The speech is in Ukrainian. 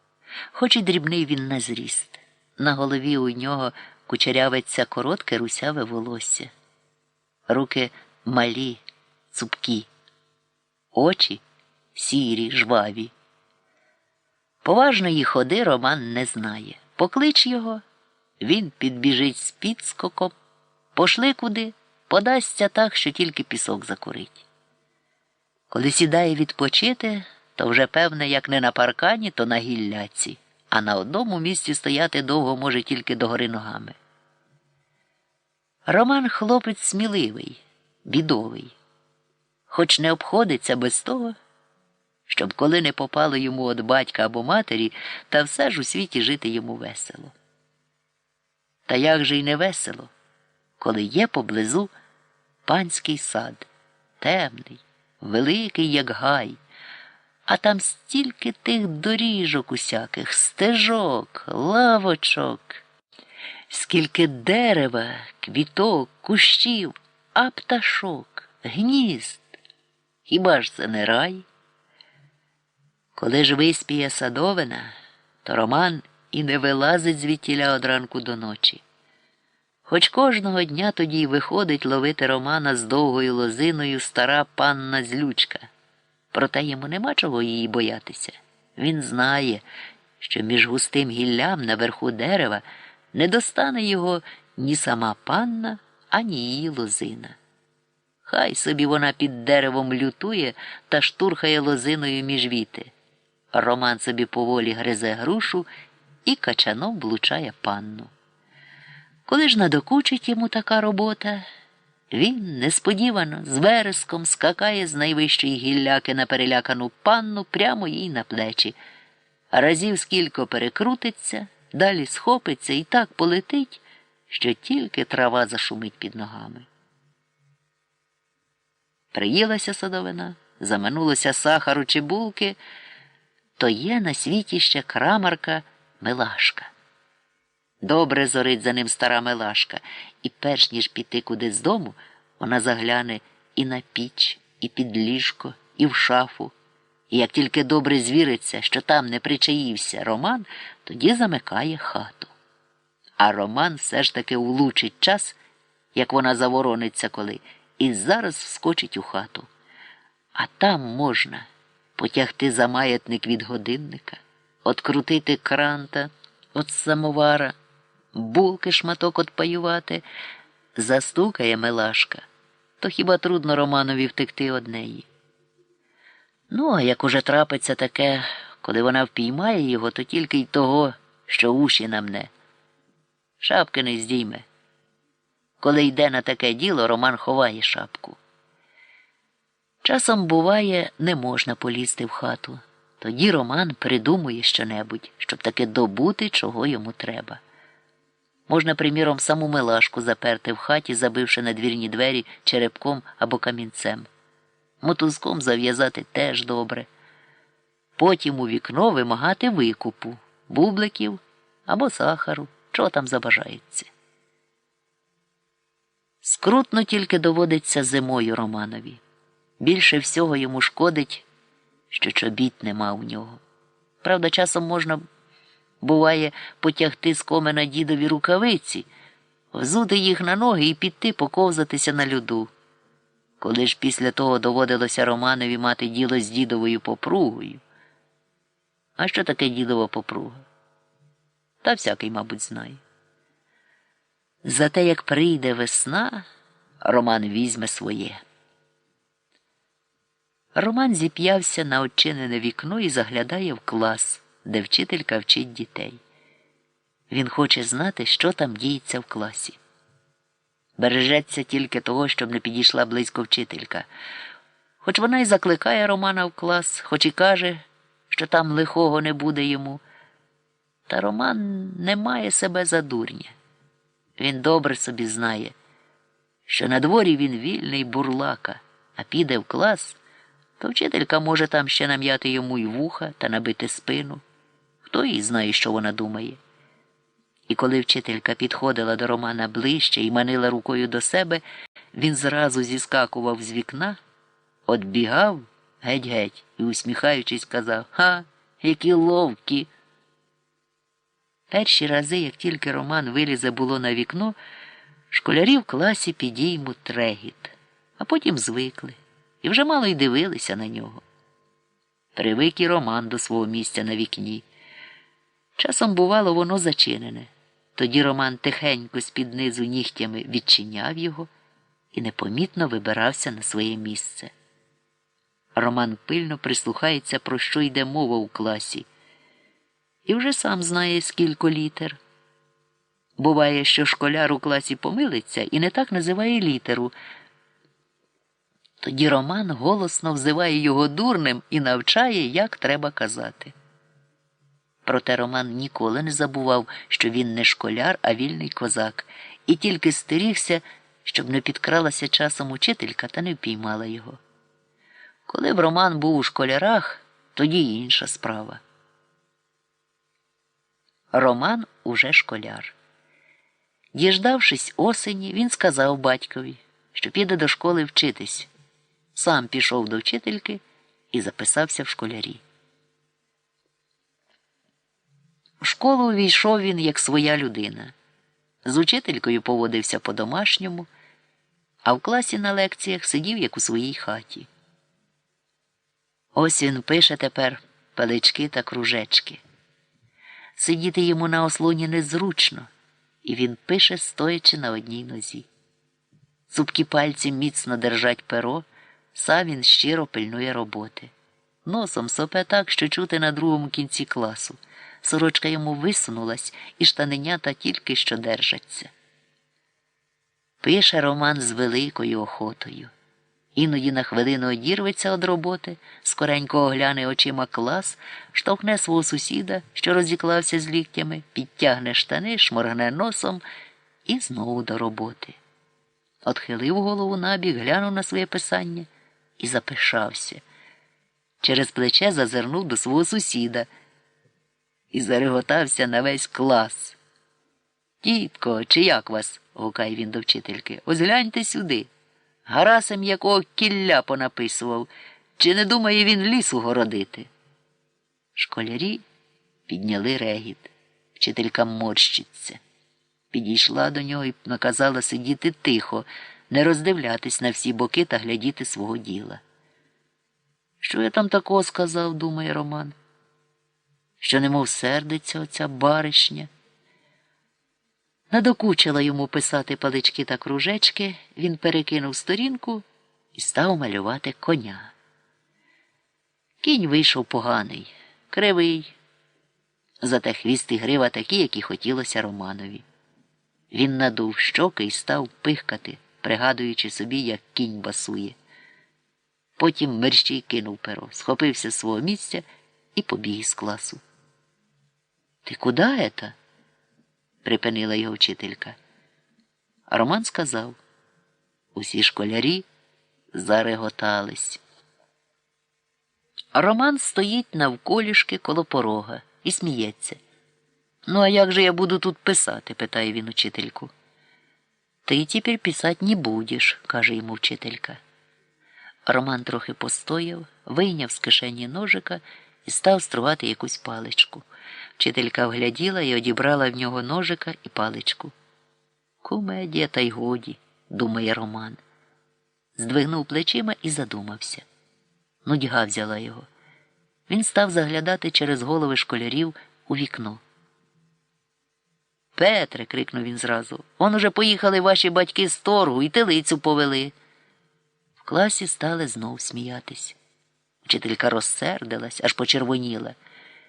хоч і дрібний він на зріст. На голові у нього кучерявиться коротке русяве волосся, руки малі, цупкі, очі сірі, жваві. Поважної ходи Роман не знає. Поклич його, він підбіжить з підскоком, пошли куди, подасться так, що тільки пісок закурить. Коли сідає відпочити, то вже певне, як не на паркані, то на гілляці, а на одному місці стояти довго може тільки догори ногами. Роман хлопець сміливий, бідовий, хоч не обходиться без того, щоб коли не попало йому від батька або матері, та все ж у світі жити йому весело. Та як же й не весело, коли є поблизу панський сад, темний, великий, як гай, а там стільки тих доріжок усяких, стежок, лавочок, скільки дерева, квіток, кущів, а пташок, гнізд. Хіба ж це не рай? Коли ж виспіє садовина, то Роман і не вилазить звідтіля од ранку до ночі. Хоч кожного дня тоді виходить ловити Романа з довгою лозиною стара панна злючка. Проте йому нема чого її боятися. Він знає, що між густим гіллям наверху дерева не достане його ні сама панна, ані її лозина. Хай собі вона під деревом лютує та штурхає лозиною між віти. Роман собі поволі гризе грушу і качаном влучає панну. Коли ж надокучить йому така робота, він несподівано з вереском скакає з найвищої гілляки на перелякану панну прямо їй на плечі, разів скільки перекрутиться, далі схопиться і так полетить, що тільки трава зашумить під ногами. Приїлася садовина, заминулося сахару чи булки, то є на світі ще крамарка Милашка. Добре зорить за ним стара Милашка, і перш ніж піти кудись з дому, вона загляне і на піч, і під ліжко, і в шафу. І як тільки добре звіриться, що там не причаївся Роман, тоді замикає хату. А Роман все ж таки влучить час, як вона заворониться коли, і зараз вскочить у хату. А там можна потягти за маятник від годинника, открутити кранта від самовара, булки шматок отпаювати, застукає Милашка, то хіба трудно Романові втекти од неї. Ну, а як уже трапиться таке, коли вона впіймає його, то тільки й того, що уші намне. Шапки не здійме. Коли йде на таке діло, Роман ховає шапку. Часом, буває, не можна полізти в хату. Тоді Роман придумує щонебудь, щоб таки добути, чого йому треба. Можна, приміром, саму милашку заперти в хаті, забивши на двірні двері черепком або камінцем. Мотузком зав'язати теж добре. Потім у вікно вимагати викупу, бубликів або сахару, чого там забажається. Скрутно тільки доводиться зимою Романові. Більше всього йому шкодить, що чобіт нема у нього. Правда, часом можна, буває, потягти з комена дідові рукавиці, взути їх на ноги і піти поковзатися на льоду. Коли ж після того доводилося Романові мати діло з дідовою попругою. А що таке дідова попруга? Та всякий, мабуть, знає. Зате як прийде весна, Роман візьме своє. Роман зіп'явся на очинене вікно і заглядає в клас, де вчителька вчить дітей. Він хоче знати, що там діється в класі. Бережеться тільки того, щоб не підійшла близько вчителька. Хоч вона й закликає Романа в клас, хоч і каже, що там лихого не буде йому. Та Роман не має себе за дурня. Він добре собі знає, що на дворі він вільний бурлака, а піде в клас, то вчителька може там ще нам'яти йому й вуха та набити спину. Хто їй знає, що вона думає. І коли вчителька підходила до Романа ближче і манила рукою до себе, він зразу зіскакував з вікна, отбігав, геть-геть, і, усміхаючись, казав Ха, які ловкі. Перші рази, як тільки Роман вилізе було на вікно, школярі в класі підіймуть трегіт, а потім звикли і вже мало й дивилися на нього. Привик і Роман до свого місця на вікні. Часом, бувало, воно зачинене. Тоді Роман тихенько з-під низу нігтями відчиняв його і непомітно вибирався на своє місце. Роман пильно прислухається, про що йде мова у класі, і вже сам знає, скільки літер. Буває, що школяр у класі помилиться і не так називає літеру. Тоді Роман голосно взиває його дурним і навчає, як треба казати. Проте Роман ніколи не забував, що він не школяр, а вільний козак, і тільки стерігся, щоб не підкралася часом учителька та не впіймала його. Коли б Роман був у школярах, тоді інша справа. Роман уже школяр. Діждавшись осені, він сказав батькові, що піде до школи вчитись. Сам пішов до вчительки і записався в школярі. В школу увійшов він як своя людина. З учителькою поводився по-домашньому, а в класі на лекціях сидів як у своїй хаті. Ось він пише тепер палички та кружечки. Сидіти йому на ослоні незручно, і він пише, стоячи на одній нозі. Цупкі пальці міцно держать перо, сам він щиро пильнує роботи. Носом сопе так, що чути на другому кінці класу. Сорочка йому висунулась, і штаненята тільки що держаться. Пише Роман з великою охотою. Іноді на хвилину одірветься від роботи, скоренько огляне очима клас, штовхне свого сусіда, що розіклався з ліктями, підтягне штани, шморгне носом і знову до роботи. Отхилив голову набік, глянув на своє писання і запишався. Через плече зазирнув до свого сусіда і зареготався на весь клас. Тітко, чи як вас? гукає він до вчительки. Ось гляньте сюди. Гарасем якого кілля понаписував, чи не думає він лісу городити? Школярі підняли регіт. Вчителька морщиться. Підійшла до нього і наказала сидіти тихо, не роздивлятись на всі боки та глядіти свого діла. Що я там такого сказав, думає Роман? Що немов сердиться оця баришня. Надокучила йому писати палички та кружечки, він перекинув сторінку і став малювати коня. Кінь вийшов поганий, кривий. Зате хвіст і грива такі, які хотілося Романові. Він надув щоки і став пихкати, пригадуючи собі, як кінь басує. Потім мерщій кинув перо, схопився з свого місця і побіг із класу. Ти куди ета? припинила його вчителька. Роман сказав усі школярі зареготались. Роман стоїть навколішки коло порога і сміється. Ну, а як же я буду тут писати? питає він учительку. Ти тепер писати не будеш, каже йому вчителька. Роман трохи постояв, вийняв з кишені ножика і став струвати якусь паличку. Вчителька вгляділа і одібрала в нього ножика і паличку. Кумедія, та й годі, думає Роман. Здвигнув плечима і задумався. Нудьга взяла його. Він став заглядати через голови школярів у вікно. Петре, крикнув він зразу, он уже поїхали ваші батьки з торгу і телицю повели. В класі стали знов сміятись. Учителька розсердилась, аж почервоніла.